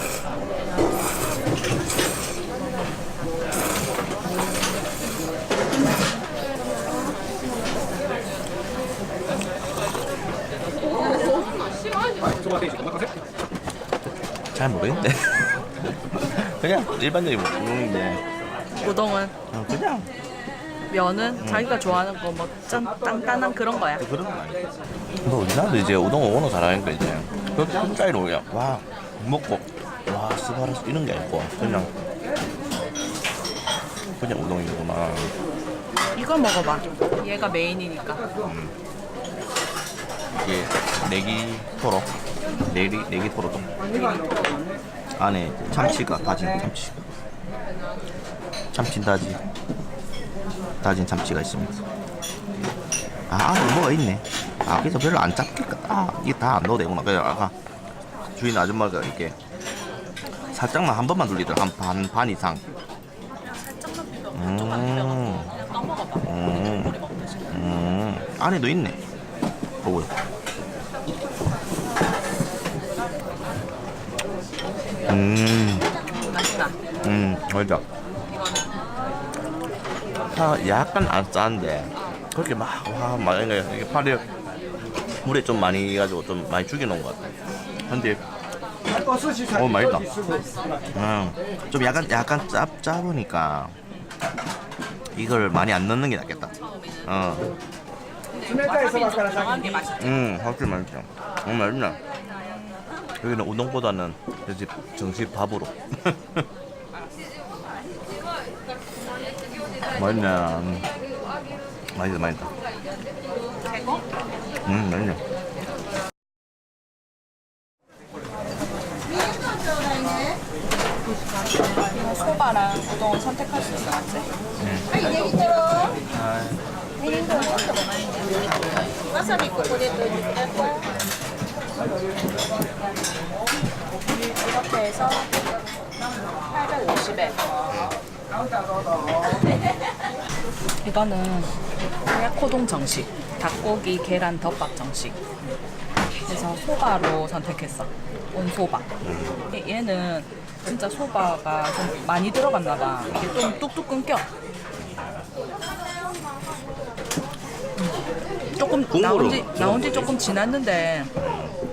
잘 모르겠는데. 그냥 일반적인 우동인데. 우동은. 어, 그냥 면은 자기가 좋아하는 거뭐 단단한 그런 거야. 그런 건 아니야 근데 우리 사람들 이제 우동을 워낙 잘하니까 이제 그렇게 큰 차이로 그냥 와 먹고 와 스바라스 이런 게 아니고 그냥 그냥 우동이구나. 이거 먹어봐. 얘가 메인이니까. 이게 내기 토로? 내리 내기 토로도? 안에 참치가 다진 참치 참치 다지 다진 참치가 있습니다. 아 안에 뭐가 있네. 아 그래서 별로 안 작겠다 아 이게 다 안 넣어도 되구나. 그래 아까 주인 아줌마가 이렇게 살짝만 한 번만 돌리더라. 한 반 반 이상. 음. 음. 음. 안에도 있네. 보고요. 음, 맛있다. 음. 이거는 파 약간 안 짠데 그렇게 막 와막 이게 파리 물에 좀 많이 가지고 좀 많이 죽여놓은 것 같아. 근데 어 맛있다. 음, 좀 약간 약간 짭 짭으니까 이걸 많이 안 넣는 게 낫겠다. 어. 음, 확실히 맛있죠. 음, 맛있네. 여기는 우동보다는 정식 밥으로. 맛있네. 음. 맛있다 맛있다? 음 맛있네 소바랑 우동 선택할 수 있어, 맞지? 와사비 있고 이렇게 해서 850엔. 이거는 야코동 정식, 닭고기 계란 덮밥 정식. 그래서 소바로 선택했어. 온소바. 얘- 얘는 진짜 소바가 좀 많이 들어갔나 봐. 이게 좀 뚝뚝 끊겨. 음. 조금 나온 지좀 나온 지? 조금 지났는데